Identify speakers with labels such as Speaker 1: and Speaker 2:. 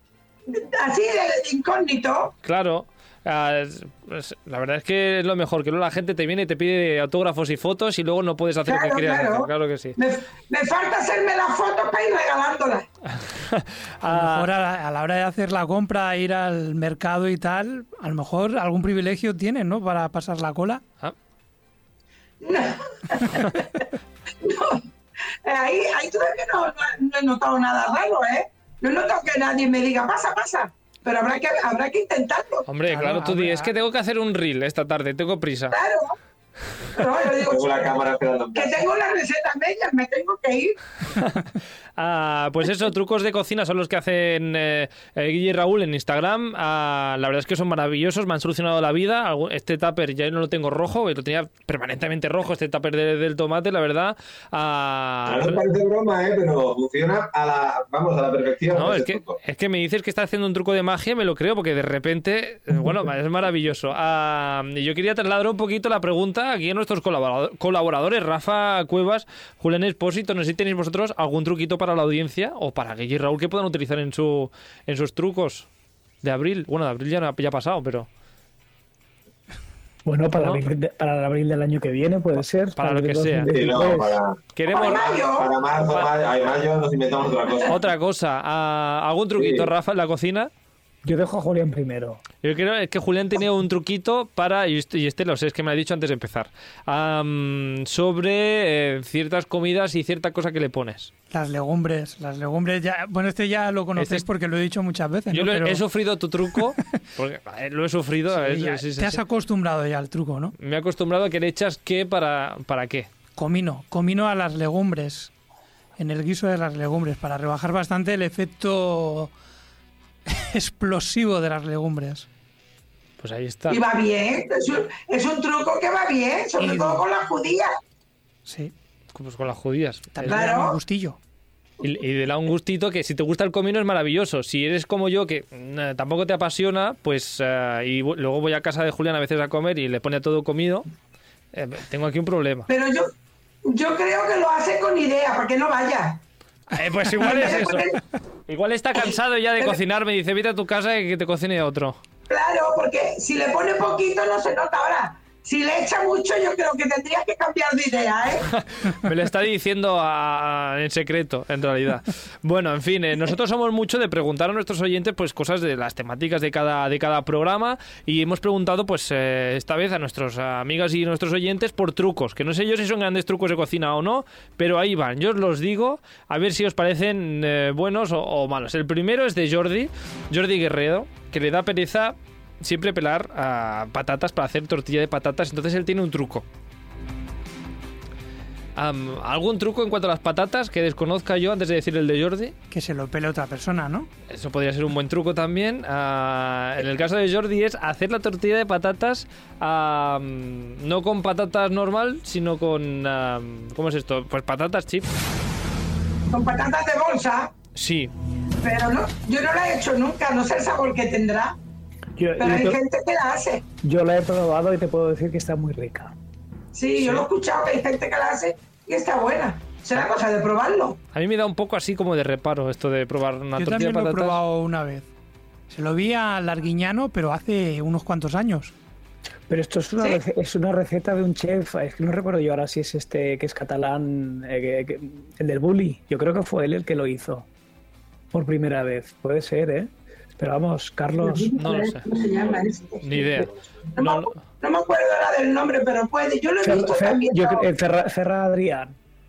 Speaker 1: Así de incógnito.
Speaker 2: Claro. Ah, es- pues, la verdad es que es lo mejor, que luego la gente te viene y te pide autógrafos y fotos y luego no puedes hacer lo
Speaker 1: Claro,
Speaker 2: que quieras
Speaker 1: claro.
Speaker 2: hacer, claro que sí.
Speaker 1: Me, me falta hacerme las fotos para ir regalándolas.
Speaker 3: A lo
Speaker 2: Ah,
Speaker 3: mejor a la, a la hora de hacer la compra, ir al mercado y tal, a lo mejor algún privilegio tienen, ¿no? Para pasar la cola.
Speaker 2: ah,
Speaker 1: No. No. Eh, Ahí, ahí todavía no, no- no he notado nada raro, ¿eh? No he notado que nadie me diga, pasa, pasa. Pero habrá que, habrá que intentarlo,
Speaker 2: hombre,
Speaker 3: Claro,
Speaker 2: claro, tú
Speaker 3: hombre,
Speaker 2: dices, es
Speaker 3: ah.
Speaker 2: que tengo que hacer un reel esta tarde, tengo prisa.
Speaker 1: claro. No, yo digo,
Speaker 4: Tengo la cámara esperando.
Speaker 1: que tengo una receta media, me tengo que ir.
Speaker 2: Ah, pues eso, trucos de cocina son los que hacen eh, eh, Guille y Raúl en Instagram. Ah, la verdad es que son maravillosos, me han solucionado la vida. Algu- Este tupper ya no lo tengo rojo, lo tenía permanentemente rojo, este tupper de- del tomate, la verdad. Ah,
Speaker 4: No parece broma, ¿eh? pero funciona a la, vamos, a la perfección.
Speaker 2: No,
Speaker 4: ese
Speaker 2: es que,
Speaker 4: truco.
Speaker 2: es que me dices que está haciendo un truco de magia, me lo creo, porque de repente, eh, bueno, es maravilloso. Ah, y yo quería trasladar un poquito la pregunta aquí a nuestros colaborado- colaboradores, Rafa Cuevas, Julián Espósito, no sé si tenéis vosotros algún truquito para la audiencia o para Guille y Raúl que puedan utilizar en, su, en sus trucos de abril. Bueno, de abril ya, no ha- ya ha pasado, pero
Speaker 5: Bueno, para,
Speaker 2: ¿No?
Speaker 5: abril de- para el abril del año que viene puede ser.
Speaker 2: para lo que sea.
Speaker 4: Sí, no,
Speaker 2: Pues-
Speaker 5: 2023.
Speaker 4: para,
Speaker 2: queremos
Speaker 1: Mayo,
Speaker 4: para marzo, mayo, ay, mayo nos inventamos otra cosa.
Speaker 2: otra cosa. Ah, ¿Algún truquito,
Speaker 4: Sí.
Speaker 2: Rafa, en la cocina?
Speaker 5: Yo dejo a Julián primero.
Speaker 2: Yo creo es que Julián tenía un truquito para, y este, y este lo sé, es que me lo ha dicho antes de empezar, Am, sobre eh, ciertas comidas y cierta cosa que le pones.
Speaker 3: Las legumbres, las legumbres ya... Bueno, este ya lo conocéis
Speaker 2: Este es-
Speaker 3: porque lo he dicho muchas veces,
Speaker 2: Yo
Speaker 3: ¿no?
Speaker 2: lo he,
Speaker 3: Pero
Speaker 2: he sufrido tu truco, porque eh, lo he sufrido, eh,
Speaker 3: ya
Speaker 2: sí, sí,
Speaker 3: te has
Speaker 2: sí.
Speaker 3: acostumbrado ya al truco, ¿no?
Speaker 2: me he acostumbrado a que le echas qué para, para qué.
Speaker 3: Comino, comino a las legumbres, en el guiso de las legumbres, para rebajar bastante el efecto explosivo de las legumbres.
Speaker 2: Pues ahí está.
Speaker 1: y va bien. Es un, es un truco que va bien, sobre
Speaker 3: Y-
Speaker 1: todo con las judías.
Speaker 3: Sí,
Speaker 2: Pues con las judías.
Speaker 3: también
Speaker 1: Claro.
Speaker 3: le da un gustillo.
Speaker 2: Y, y le da un gustito que si te gusta el comino es maravilloso. Si eres como yo, que mm, tampoco te apasiona, pues... eh, y bu- luego voy a casa de Julián a veces a comer y le pone todo comido. eh, tengo aquí un problema.
Speaker 1: Pero yo, yo creo que lo hace con idea, para que no vaya.
Speaker 2: Eh, pues igual es eso. Igual está cansado ya de cocinar, me dice, vete a tu casa y que te cocine otro.
Speaker 1: Claro, porque si le pone poquito no se nota ahora. Si le echa mucho, yo creo que tendrías que cambiar de idea, ¿eh?
Speaker 2: Me lo está diciendo a- a- en secreto, en realidad. Bueno, en fin, eh, nosotros somos mucho de preguntar a nuestros oyentes pues cosas de las temáticas de cada, de cada programa y hemos preguntado pues eh, esta vez a nuestros amigas y nuestros oyentes por trucos, que no sé yo si son grandes trucos de cocina o no, pero ahí van, yo os los digo, a ver si os parecen eh, buenos o, o malos. El primero es de Jordi, Jordi Guerrero, que le da pereza siempre pelar a patatas para hacer tortilla de patatas, entonces él tiene un truco. Am, ¿Algún truco en cuanto a las patatas que desconozca yo antes de decir el de Jordi?
Speaker 3: Que se lo pele otra persona, ¿no?
Speaker 2: Eso podría ser un buen truco también. Ah, en el caso de Jordi es hacer la tortilla de patatas am, no con patatas normal, sino con... am, ¿Cómo es esto? Pues patatas chip.
Speaker 1: Con patatas de bolsa,
Speaker 2: Sí.
Speaker 1: pero no, yo no la he hecho nunca, no sé el sabor que tendrá,
Speaker 5: Yo,
Speaker 1: pero hay
Speaker 5: yo-
Speaker 1: gente que la hace.
Speaker 5: yo la he probado y te puedo decir que está muy rica.
Speaker 1: Sí, yo lo he escuchado que hay gente que la hace y está buena. Será cosa de probarlo.
Speaker 2: A mí me da un poco así como de reparo esto de probar una
Speaker 3: Yo
Speaker 2: tortilla de
Speaker 3: también lo he
Speaker 2: patatas.
Speaker 3: probado una vez. Se lo vi a Larguiñano, pero hace unos cuantos años.
Speaker 5: Pero esto es una,
Speaker 1: Sí.
Speaker 5: rece- es una receta de un chef, es que no recuerdo yo ahora si es este que es catalán, eh, que- que- el del bully. Yo creo que fue él el que lo hizo por primera vez. Puede ser, ¿eh? Pero vamos, Carlos,
Speaker 2: No lo sé.
Speaker 1: ¿Cómo se llama este?
Speaker 2: Ni idea. No,
Speaker 1: No, me,
Speaker 2: no.
Speaker 1: acu- no me acuerdo ahora del nombre, pero puede. Yo lo he
Speaker 5: Fer-
Speaker 1: visto
Speaker 5: Fer-
Speaker 1: también.
Speaker 5: yo
Speaker 1: ¿no?
Speaker 5: cre- eh, Ferra- Ferra Adrián.